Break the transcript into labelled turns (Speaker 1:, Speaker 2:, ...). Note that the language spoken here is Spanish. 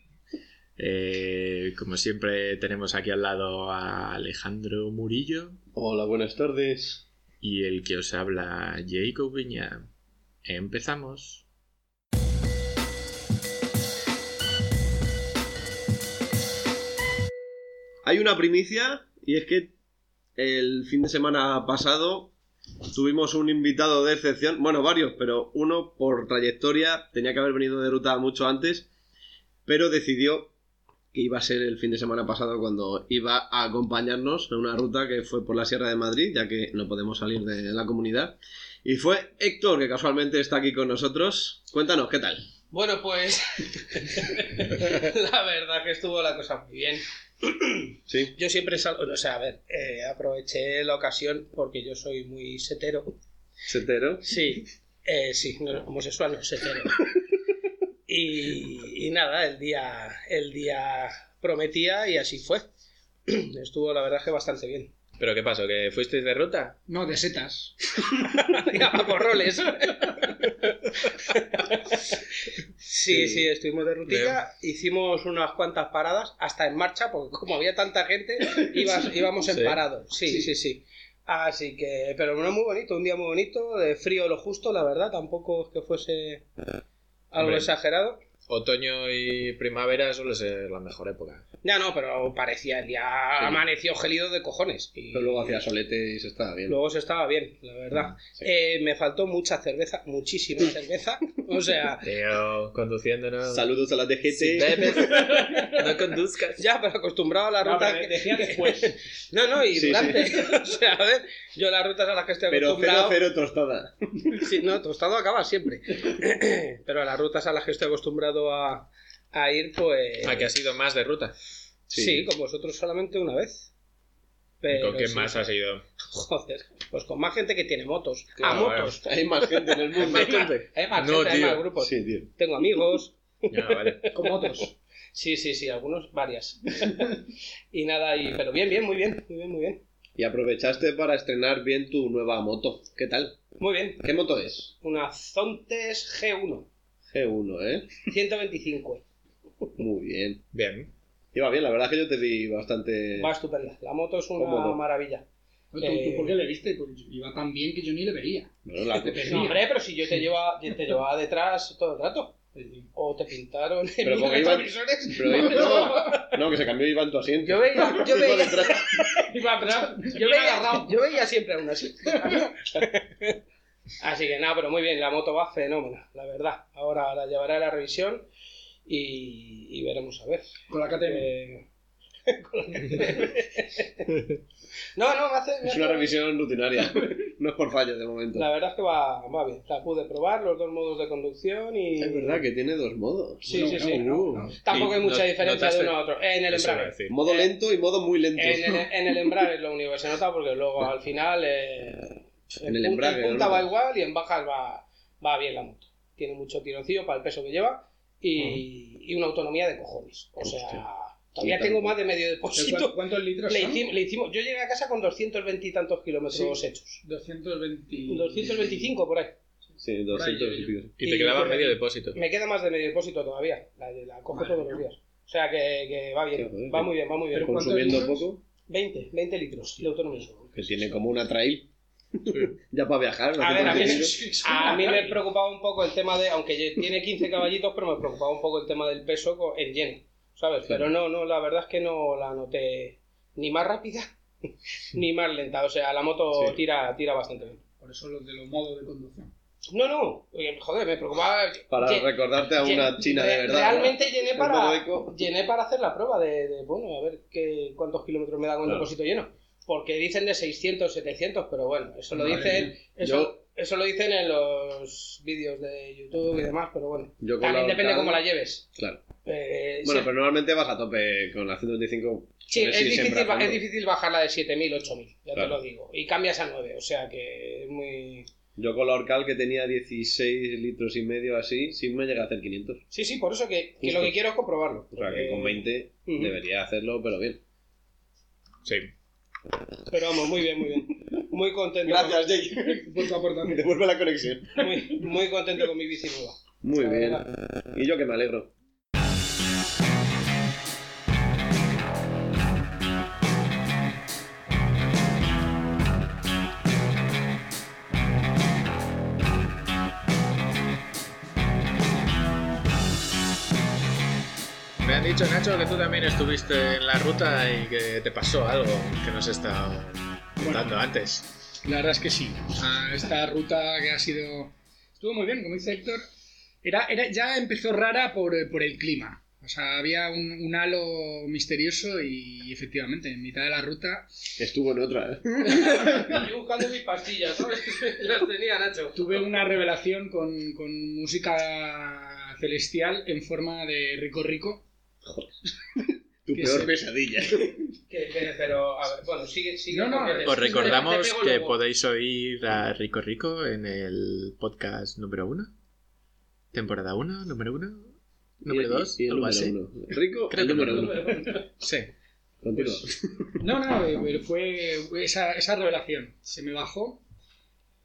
Speaker 1: Eh, como siempre, tenemos aquí al lado a Alejandro Murillo
Speaker 2: Hola, buenas tardes.
Speaker 1: y el que os habla, Jacob Viña. Empezamos.
Speaker 2: Hay una primicia y es que el fin de semana pasado tuvimos un invitado de excepción, bueno, varios, pero uno por trayectoria tenía que haber venido de ruta mucho antes, pero decidió que iba a ser el fin de semana pasado cuando iba a acompañarnos en una ruta que fue por la Sierra de Madrid, ya que no podemos salir de la comunidad. Y fue Héctor, que casualmente está aquí con nosotros. Cuéntanos, ¿qué tal?
Speaker 3: Bueno, pues. la verdad que estuvo la cosa muy bien.
Speaker 2: Sí.
Speaker 3: Yo siempre salgo. O sea, a ver, eh, aproveché la ocasión porque yo soy muy setero.
Speaker 2: ¿Setero?
Speaker 3: Sí, eh, sí, no, homosexual no, setero. Y, y nada, el día, el día prometía y así fue. Estuvo la verdad que bastante bien.
Speaker 1: ¿Pero qué pasó? ¿Que fuisteis de ruta?
Speaker 4: No, de setas.
Speaker 3: Ya, a corroles. Sí, sí, estuvimos de rutilla, hicimos unas cuantas paradas, hasta en marcha, porque como había tanta gente, ibas- íbamos en
Speaker 1: Sí.
Speaker 3: parado. Sí, sí, sí, Así que, pero bueno, muy bonito, un día muy bonito, de frío lo justo, la verdad, tampoco es que fuese algo
Speaker 1: Hombre.
Speaker 3: exagerado.
Speaker 1: Otoño y primavera suele ser la mejor época.
Speaker 3: Ya no, pero parecía el día amaneció gélido de cojones. Y
Speaker 2: Pero luego hacía solete y se estaba bien.
Speaker 3: Luego se estaba bien, la verdad.
Speaker 2: Sí.
Speaker 3: Eh, me faltó mucha cerveza, muchísima cerveza. O sea,
Speaker 1: Tío, conduciéndonos.
Speaker 2: Saludos a la DGT.
Speaker 1: Si bebes, no conduzcas.
Speaker 3: ya, pero acostumbrado a la
Speaker 4: No,
Speaker 3: ruta.
Speaker 4: pero
Speaker 3: que-
Speaker 4: decía después.
Speaker 3: No, no, y
Speaker 2: Sí, sí.
Speaker 3: durante. O sea, a ver, yo las rutas a las que estoy
Speaker 2: Pero cero,
Speaker 3: acostumbrado.
Speaker 2: cero tostada.
Speaker 3: Sí, no, tostado acaba siempre. pero a las rutas a las que estoy acostumbrado a, a ir, pues.
Speaker 1: ¿A Ah, que has ido más de ruta?
Speaker 3: sí. con vosotros solamente una vez. Pero
Speaker 1: ¿Con quién
Speaker 3: sí.
Speaker 1: más has ido?
Speaker 3: Joder, pues con más gente que tiene motos. a
Speaker 1: Claro,
Speaker 3: motos.
Speaker 2: Hay más gente en el mundo.
Speaker 3: Hay más
Speaker 1: No,
Speaker 3: gente, hay
Speaker 1: tío.
Speaker 3: más grupos.
Speaker 2: Sí, tío.
Speaker 3: Tengo amigos.
Speaker 1: Ya, vale.
Speaker 4: Con motos.
Speaker 3: Sí, sí, sí, algunos, varias. y nada, y, pero bien, bien, muy bien, muy bien, muy bien.
Speaker 2: Y aprovechaste para estrenar bien tu nueva moto. ¿Qué tal?
Speaker 3: Muy bien.
Speaker 2: ¿Qué moto es?
Speaker 3: Una Zontes G1,
Speaker 2: G1, ¿eh?
Speaker 3: 125.
Speaker 2: Muy bien.
Speaker 1: Bien.
Speaker 2: Iba bien, la verdad es que yo te vi bastante...
Speaker 3: Va estupenda. La moto es una
Speaker 2: Cómodo.
Speaker 3: maravilla.
Speaker 4: ¿Tú, tú
Speaker 3: Eh.
Speaker 4: por qué le viste? Pues iba tan bien que yo ni le veía.
Speaker 2: Bueno, la-
Speaker 4: Pero-
Speaker 3: No, hombre, pero si yo te llevaba, yo te llevaba detrás todo el rato. O te pintaron en
Speaker 2: Pero
Speaker 3: los
Speaker 2: porque iba-
Speaker 3: retrovisores.
Speaker 2: pero iba-
Speaker 3: No,
Speaker 2: No, que se cambió Iván tu asiento.
Speaker 3: Yo veía, yo
Speaker 2: Iba
Speaker 3: veía,
Speaker 2: detrás.
Speaker 4: Iba atrás.
Speaker 3: yo veía, yo veía siempre a una así. Así que nada, pero muy bien, la moto va fenómeno, la verdad. Ahora la llevaré a la revisión y, y veremos a ver.
Speaker 4: Con la KTM.
Speaker 3: Eh, con la KTM. no, no, me hace. me
Speaker 2: Es
Speaker 3: hace-
Speaker 2: una revisión rutinaria. No es por fallos de momento.
Speaker 3: La verdad es que va, va bien. La pude probar, los dos modos de conducción y.
Speaker 2: Es verdad que tiene dos modos.
Speaker 3: Sí, sí, sí.
Speaker 2: Uh.
Speaker 3: Tampoco
Speaker 1: Y
Speaker 3: hay mucha
Speaker 1: no-
Speaker 3: diferencia
Speaker 1: notaste-
Speaker 3: de uno a otro. En el
Speaker 1: Eso iba a
Speaker 3: embrague.
Speaker 1: decir.
Speaker 2: Modo lento y modo muy lento.
Speaker 3: Eh, En el, en el embrague es lo único que se nota porque luego al final. eh,
Speaker 2: En el embrague,
Speaker 3: En punta
Speaker 2: ¿no?
Speaker 3: va igual y en bajas va, va bien la moto. Tiene mucho tironcillo para el peso que lleva y, y una autonomía de cojones. O sea,
Speaker 2: Hostia.
Speaker 3: todavía
Speaker 2: Puta.
Speaker 3: tengo más de medio
Speaker 4: ¿Cuán-
Speaker 3: depósito.
Speaker 4: ¿Cuántos litros
Speaker 3: Le
Speaker 4: son?
Speaker 3: hicimos, le hicimos- yo llegué a casa con 220 y tantos kilómetros hechos.
Speaker 4: 220.
Speaker 3: 225 por ahí.
Speaker 2: Sí, 200 y pico.
Speaker 1: Y te
Speaker 3: Y-
Speaker 1: quedabas
Speaker 3: porque-
Speaker 1: medio depósito.
Speaker 3: Me queda más de medio depósito todavía. La, la cojo
Speaker 4: Madre
Speaker 3: todos los
Speaker 4: mía.
Speaker 3: días. O sea que, que va bien,
Speaker 2: Qué joder,
Speaker 3: va
Speaker 2: qué-
Speaker 3: muy bien, va muy bien.
Speaker 4: Pero ¿cuántos
Speaker 2: Consumiendo
Speaker 4: litros?
Speaker 2: poco,
Speaker 3: 20, 20 litros de autonomía.
Speaker 2: que tiene como una trail. ya para viajar. no
Speaker 3: A
Speaker 2: te
Speaker 3: ver, a mí,
Speaker 2: preocupes.
Speaker 3: a mí me preocupaba un poco el tema de, aunque ye- tiene 15 caballitos, pero me preocupaba un poco el tema del peso co- en lleno, ¿sabes? Pero no, no, la verdad es que no la noté ni más rápida ni más lenta. O sea, la moto
Speaker 2: Sí.
Speaker 3: tira, tira bastante bien.
Speaker 4: Por eso los de los modos de conducción.
Speaker 3: No, no, oye, joder, me preocupaba.
Speaker 2: Para
Speaker 3: Lle-
Speaker 2: recordarte a
Speaker 3: lle-
Speaker 2: una china de
Speaker 3: re-
Speaker 2: verdad.
Speaker 3: Realmente llené
Speaker 2: El
Speaker 3: para,
Speaker 2: modo eco.
Speaker 3: llené para hacer la prueba de, de, bueno, a ver qué, cuántos kilómetros me da con el
Speaker 2: Claro.
Speaker 3: depósito lleno. Porque dicen de 600, 700, pero bueno, eso lo
Speaker 4: Madre
Speaker 3: dicen,
Speaker 4: mía.
Speaker 3: eso,
Speaker 2: Yo-
Speaker 3: eso lo dicen en los vídeos de YouTube y demás, pero bueno.
Speaker 2: ¿no? Yo con
Speaker 3: También
Speaker 2: la
Speaker 3: depende
Speaker 2: Orcal-
Speaker 3: cómo la lleves.
Speaker 2: Claro.
Speaker 3: Eh,
Speaker 2: Bueno,
Speaker 3: sí,
Speaker 2: pero normalmente vas a tope con la 125.
Speaker 3: sí,
Speaker 2: joder,
Speaker 3: es,
Speaker 2: sí, siempre
Speaker 3: difícil, ba-
Speaker 2: bajando.
Speaker 3: es difícil bajarla de 7000, 8000, ya
Speaker 2: Claro.
Speaker 3: te lo digo. Y cambias a 9, o sea que es muy.
Speaker 2: Yo con la Orcal que tenía 16 litros y medio así, sí me llega a hacer 500.
Speaker 3: Sí, sí, por eso que, que lo
Speaker 2: Justo.
Speaker 3: que quiero es comprobarlo. Eh,
Speaker 2: O sea que con
Speaker 3: porque-
Speaker 2: 20
Speaker 3: Ujú.
Speaker 2: debería hacerlo, pero bien.
Speaker 1: Sí.
Speaker 3: Pero vamos, muy bien, muy bien. Muy contento.
Speaker 2: Jake.
Speaker 4: Vuelta a portar.
Speaker 2: Devuelve la conexión.
Speaker 3: Muy, muy contento con mi bici nueva.
Speaker 2: Muy
Speaker 3: La
Speaker 2: bien. Y yo que me alegro.
Speaker 1: Me han dicho, Nacho, que tú también estuviste en la ruta y que te pasó algo que nos has estado contando antes.
Speaker 4: La verdad es que sí. O sea, esta ruta que ha sido. Estuvo muy bien, como dice Héctor. Era, era, ya empezó rara por, por el clima. O sea, había un, un halo misterioso y efectivamente, en mitad de la ruta
Speaker 2: Estuvo en otra, ¿eh?
Speaker 3: Yo buscando mis pastillas, ¿sabes? Las tenía Nacho.
Speaker 4: tuve una revelación con, con música celestial en forma de rico rico.
Speaker 2: Tu
Speaker 4: Que
Speaker 2: peor
Speaker 4: se-
Speaker 2: pesadilla.
Speaker 3: Que- que- pero, a ver, bueno, sigue, sigue.
Speaker 4: No, no,
Speaker 3: porque te-
Speaker 1: Os recordamos
Speaker 3: te pego
Speaker 1: que
Speaker 3: luego.
Speaker 1: podéis oír a Rico Rico en el podcast número 1, temporada 1, número 1, número 2,
Speaker 2: Y el
Speaker 1: algo
Speaker 2: número
Speaker 1: así.
Speaker 2: uno. Rico,
Speaker 1: Creo
Speaker 2: el
Speaker 1: que
Speaker 2: número
Speaker 1: no.
Speaker 2: uno.
Speaker 1: Sí.
Speaker 2: Continúa.
Speaker 4: No, no, eh, pero fue esa, esa revelación. Se me bajó